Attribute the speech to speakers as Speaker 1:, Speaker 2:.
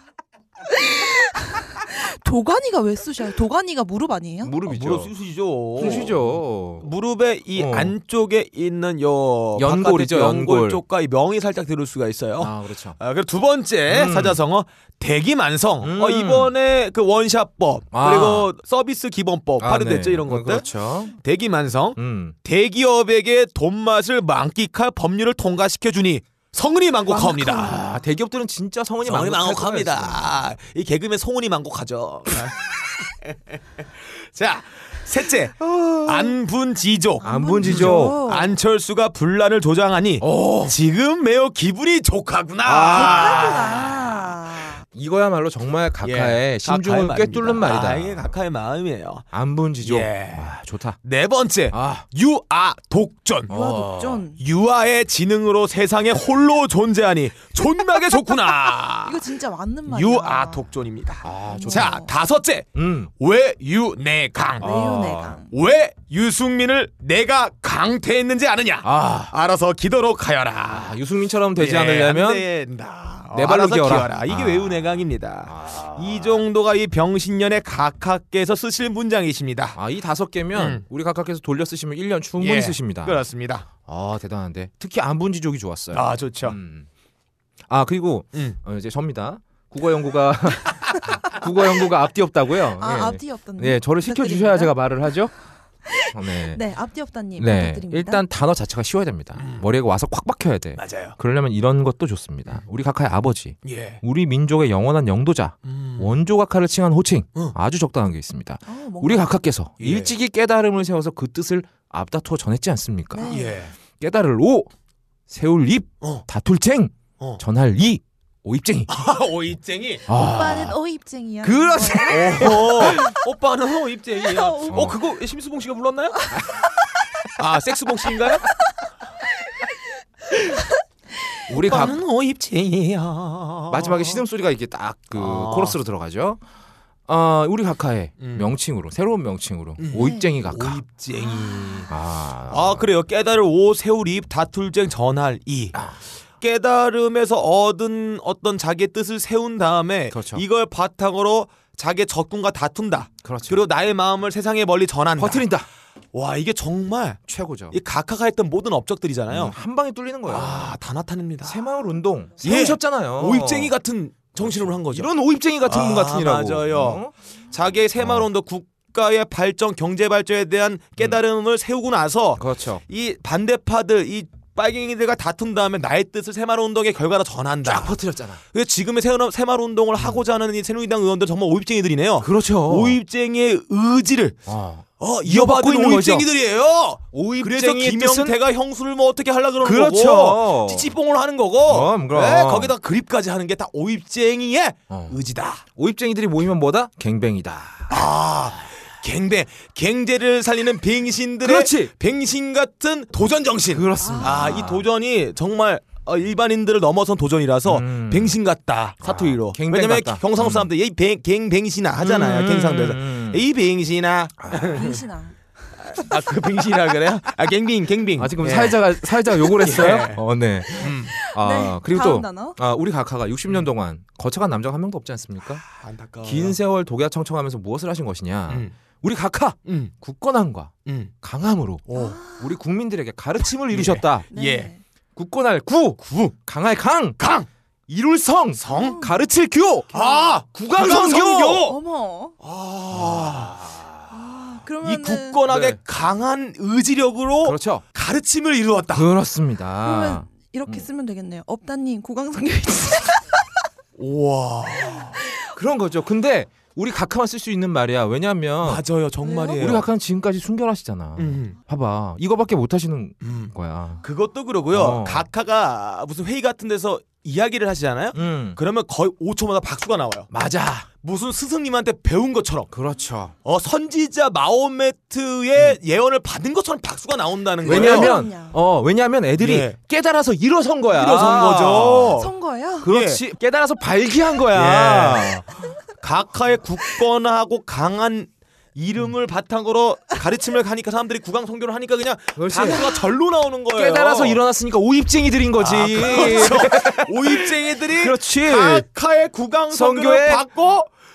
Speaker 1: 도가니가 왜 쑤셔요? 도가니가 무릎 아니에요?
Speaker 2: 무릎이죠.
Speaker 3: 무릎 쑤시죠.
Speaker 2: 쑤시죠.
Speaker 3: 무릎에 이
Speaker 2: 어.
Speaker 3: 안쪽에 있는 요
Speaker 2: 연골이죠,
Speaker 3: 바깥에 연골,
Speaker 2: 연골.
Speaker 3: 쪽과 이 명이 살짝 들을 수가 있어요.
Speaker 2: 아 그렇죠.
Speaker 3: 아, 그리고 두 번째
Speaker 2: 음.
Speaker 3: 사자성어 대기만성.
Speaker 2: 음.
Speaker 3: 어, 이번에 그 원샷법
Speaker 2: 아.
Speaker 3: 그리고 서비스 기본법
Speaker 2: 아,
Speaker 3: 발효됐죠
Speaker 2: 네.
Speaker 3: 이런 것들.
Speaker 2: 그렇죠.
Speaker 3: 대기만성.
Speaker 2: 음.
Speaker 3: 대기업에게 돈맛을 만끽할 법률을 통과시켜 주니 성은이 만곡합니다.
Speaker 2: 아 대기업들은 진짜 성원이
Speaker 3: 성훈이
Speaker 2: 망곡할 거예요,
Speaker 3: 망곡합니다. 이 개그맨 성훈이 망곡하죠. 자, 셋째
Speaker 2: 아.
Speaker 3: 안분지조.
Speaker 2: 지금.
Speaker 3: 음,
Speaker 2: 안분지죠. 아,
Speaker 3: 안철수가 분란을 조장하니
Speaker 2: 오
Speaker 3: 지금 매우 기분이 좋하구나.
Speaker 1: 아.
Speaker 2: 이거야말로 정말 각하의 심중을 꿰뚫는 말이다.
Speaker 3: 예. 아, 이게 각하의 마음이에요.
Speaker 2: 안분지죠.
Speaker 3: 예.
Speaker 2: 아 좋다.
Speaker 3: 네 번째
Speaker 2: 아 어.
Speaker 3: 유아 독존.
Speaker 1: 유아 독존.
Speaker 3: 유아의 지능으로 세상에 홀로 존재하니 존나게 좋구나.
Speaker 1: 이거 진짜 맞는 말이야.
Speaker 3: 유아 독존입니다.
Speaker 2: 아 좋다.
Speaker 3: 자 다섯째
Speaker 2: 음. 아.
Speaker 3: 외유내강.
Speaker 1: 외유내강.
Speaker 3: 왜 유승민을 내가 강퇴했는지 아느냐?
Speaker 2: 아,
Speaker 3: 알아서 기도록 하여라.
Speaker 2: 아, 유승민처럼 되지
Speaker 3: 예,
Speaker 2: 않으려면
Speaker 3: 안 된다. 어,
Speaker 2: 내 발로
Speaker 3: 알아서 아.
Speaker 2: 기어라.
Speaker 3: 이게
Speaker 2: 아.
Speaker 3: 외유내강입니다. 이 정도가 이 병신년의 각하께서 쓰실 문장이십니다.
Speaker 2: 아, 이 다섯 개면
Speaker 3: 음.
Speaker 2: 우리 각각께서 돌려 쓰시면 1년 충분히
Speaker 3: 예,
Speaker 2: 쓰십니다.
Speaker 3: 그렇습니다.
Speaker 2: 아, 대단한데. 특히 안분지족이 좋았어요.
Speaker 3: 아 좋죠.
Speaker 2: 음. 아, 그리고
Speaker 3: 음.
Speaker 2: 어, 이제 접니다. 국어 연구가 국어 연구가 앞뒤 없다고요?
Speaker 1: 아
Speaker 2: 예.
Speaker 1: 앞뒤 없다는.
Speaker 2: 네, 저를 시켜 주셔야 제가 말을 하죠. 어, 네.
Speaker 1: 네 앞뒤 없다님
Speaker 2: 네.
Speaker 1: 부탁드립니다.
Speaker 2: 일단 단어 자체가 쉬워야 됩니다. 머리에 와서 콱 박혀야 돼.
Speaker 3: 음. 맞아요. 음.
Speaker 2: 그러려면 이런 것도 좋습니다. 우리 각하의 아버지,
Speaker 3: 예.
Speaker 2: 우리 민족의 영원한 영도자,
Speaker 3: 음.
Speaker 2: 원조 각하를 칭한 호칭,
Speaker 3: 응.
Speaker 2: 아주 적당한 게 있습니다.
Speaker 1: 어, 뭔가-
Speaker 2: 우리 각하께서
Speaker 3: 예.
Speaker 2: 일찍이 깨달음을 세워서 그 뜻을 앞다투어 전했지 않습니까?
Speaker 1: 네.
Speaker 3: 예.
Speaker 2: 깨달을 오, 세울 입,
Speaker 3: 어.
Speaker 2: 다툴 쟁,
Speaker 3: 어. 아,
Speaker 2: 전할 이, 오입쟁이.
Speaker 4: 오입쟁이.
Speaker 1: 오빠는 오입쟁이야.
Speaker 2: 그렇지.
Speaker 3: 오빠는 입쟁이야. 어 그거 심수봉 씨가 불렀나요? 아 섹스봉 씨인가요?
Speaker 2: 어, 우리 가
Speaker 3: 오입쟁이야.
Speaker 2: 마지막에 시름 소리가 이렇게 딱 그
Speaker 3: 아.
Speaker 2: 코러스로 들어가죠. 아 우리 각하의
Speaker 3: 음.
Speaker 2: 명칭으로 새로운 명칭으로
Speaker 3: 음.
Speaker 2: 오입쟁이 각하.
Speaker 3: 오입쟁이.
Speaker 2: 아,
Speaker 3: 아 그래요. 깨달을 오 세울입 다툴쟁 전할 이.
Speaker 2: 아.
Speaker 3: 깨달음에서 얻은 어떤 자기의 뜻을 세운 다음에
Speaker 2: 그렇죠.
Speaker 3: 이걸 바탕으로 자기의 적군과 다툰다.
Speaker 2: 그렇죠.
Speaker 3: 그리고 나의 마음을 세상에 멀리 전한다.
Speaker 2: 버트린다.
Speaker 3: 와 이게 정말
Speaker 2: 최고죠.
Speaker 3: 이 가카가 했던 모든 업적들이잖아요.
Speaker 2: 음, 한 방에 뚫리는 거예요.
Speaker 3: 아다 나타냅니다.
Speaker 2: 새마을 운동
Speaker 3: 예.
Speaker 2: 세우셨잖아요. 그렇죠.
Speaker 3: 오입쟁이 같은 정신으로 한 거죠.
Speaker 2: 이런 오입쟁이 같은
Speaker 3: 아,
Speaker 2: 분 같으니라고.
Speaker 3: 맞아요.
Speaker 2: 어?
Speaker 3: 자기의 새마을 운동 국가의 발전, 경제 발전에 대한 깨달음을 세우고 나서
Speaker 2: 그렇죠.
Speaker 3: 이 반대파들 이 빨갱이들과 다툰 다음에 나의 뜻을 새마을 운동의 결과로 전한다.
Speaker 2: 퍼뜨렸잖아.
Speaker 3: 그래서 지금의 새, 새마을 운동을 하고자 하는 이 새누리당 의원들 정말 오입쟁이들이네요.
Speaker 2: 그렇죠.
Speaker 3: 오입쟁이의 의지를
Speaker 2: 어.
Speaker 3: 어,
Speaker 2: 이어받고
Speaker 3: 이어받고
Speaker 2: 있는
Speaker 3: 있는 오입쟁이들이에요. 그래서
Speaker 2: 오입쟁이의 뜻은?
Speaker 3: 김명태가 형수를 뭐 어떻게 하려고 그러는
Speaker 2: 그렇죠.
Speaker 3: 거고 찌찌뽕을 하는 거고
Speaker 2: 그럼, 그럼.
Speaker 3: 네, 거기다 그립까지 하는 게 다 오입쟁이의
Speaker 2: 어.
Speaker 3: 의지다.
Speaker 2: 오입쟁이들이 모이면 뭐다? 갱뱅이다.
Speaker 3: 아 갱대 갱제를 살리는 뱅신들의
Speaker 2: 그렇지.
Speaker 3: 뱅신 같은 도전 정신.
Speaker 2: 그렇습니다.
Speaker 3: 아 이 도전이 정말 어, 일반인들을 넘어선 도전이라서
Speaker 2: 음.
Speaker 3: 뱅신 같다 사투리로.
Speaker 2: 아, 갱뱅
Speaker 3: 왜냐면
Speaker 2: 같다.
Speaker 3: 경상도 사람들 얘갱 뱅신아 하잖아요.
Speaker 2: 음,
Speaker 3: 경상도에서
Speaker 2: 음.
Speaker 3: 이 뱅신아
Speaker 1: 어, 당신아.
Speaker 3: 아그 뱅신이라 그래요? 아 갱빙 갱빙.
Speaker 2: 아 지금
Speaker 3: 예.
Speaker 2: 사회자가 사회자가 욕을 했어요? 어, 네. 아
Speaker 1: 네,
Speaker 2: 그리고
Speaker 1: 다음
Speaker 2: 또
Speaker 1: 단어.
Speaker 2: 아, 우리 각하가 60년 동안 거쳐간 남자가 한 명도 없지 않습니까?
Speaker 3: 안타까워.
Speaker 2: 긴 세월 독야청청하면서 무엇을 하신 것이냐?
Speaker 3: 음.
Speaker 2: 우리 각하
Speaker 3: 음.
Speaker 2: 굳건함과
Speaker 3: 음. 아.
Speaker 2: 강함으로
Speaker 3: 오.
Speaker 2: 우리 국민들에게 가르침을 이루셨다.
Speaker 1: 네.
Speaker 3: 예.
Speaker 2: 굳건할 구, 구, 강할 강,
Speaker 3: 강.
Speaker 2: 이룰 성, 성, 가르칠 교,
Speaker 3: 아
Speaker 2: 구강성교.
Speaker 1: 어머.
Speaker 3: 아.
Speaker 1: 아, 그러면
Speaker 3: 이 굳건하게
Speaker 2: 네.
Speaker 3: 강한 의지력으로
Speaker 2: 그렇죠.
Speaker 3: 가르침을 이루었다.
Speaker 2: 그렇습니다.
Speaker 1: 그러면 이렇게 쓰면 되겠네요. 업다님 고강성교 있지.
Speaker 3: 우와.
Speaker 2: 그런 거죠. 근데 우리 각하만 쓸 수 있는 말이야. 왜냐하면
Speaker 3: 어. 맞아요, 정말이에요.
Speaker 2: 우리 각하는 지금까지 순결하시잖아.
Speaker 3: 음,
Speaker 2: 봐봐, 이거밖에 못 하시는
Speaker 3: 음.
Speaker 2: 거야.
Speaker 3: 그것도 그러고요.
Speaker 2: 어.
Speaker 3: 각하가 무슨 회의 같은 데서 이야기를 하시잖아요.
Speaker 2: 음,
Speaker 3: 그러면 거의 5초마다 박수가 나와요.
Speaker 2: 맞아.
Speaker 3: 무슨 스승님한테 배운 것처럼,
Speaker 2: 그렇죠.
Speaker 3: 어, 선지자 마호메트의 예언을 받은 것처럼 박수가 나온다는 거예요.
Speaker 2: 음. 왜냐면
Speaker 1: 그럼요.
Speaker 2: 어 왜냐면 애들이
Speaker 3: 예.
Speaker 2: 깨달아서 일어선 거야.
Speaker 3: 일어선 거죠.
Speaker 1: 선거예요?
Speaker 2: 그렇지. 깨달아서 발기한
Speaker 3: 예.
Speaker 2: 거야.
Speaker 3: 각하의 굳건하고 강한
Speaker 2: 음.
Speaker 3: 이름을 바탕으로 가르침을 가니까 사람들이 구강 성교를 하니까 그냥
Speaker 2: 그렇지.
Speaker 3: 박수가 절로 나오는 거예요.
Speaker 2: 깨달아서 일어났으니까 오입쟁이들인 거지.
Speaker 3: 아, 그렇죠. 오입쟁이들이
Speaker 2: 그렇지.
Speaker 3: 각하의 구강 성교를
Speaker 2: 성교에-
Speaker 3: 받고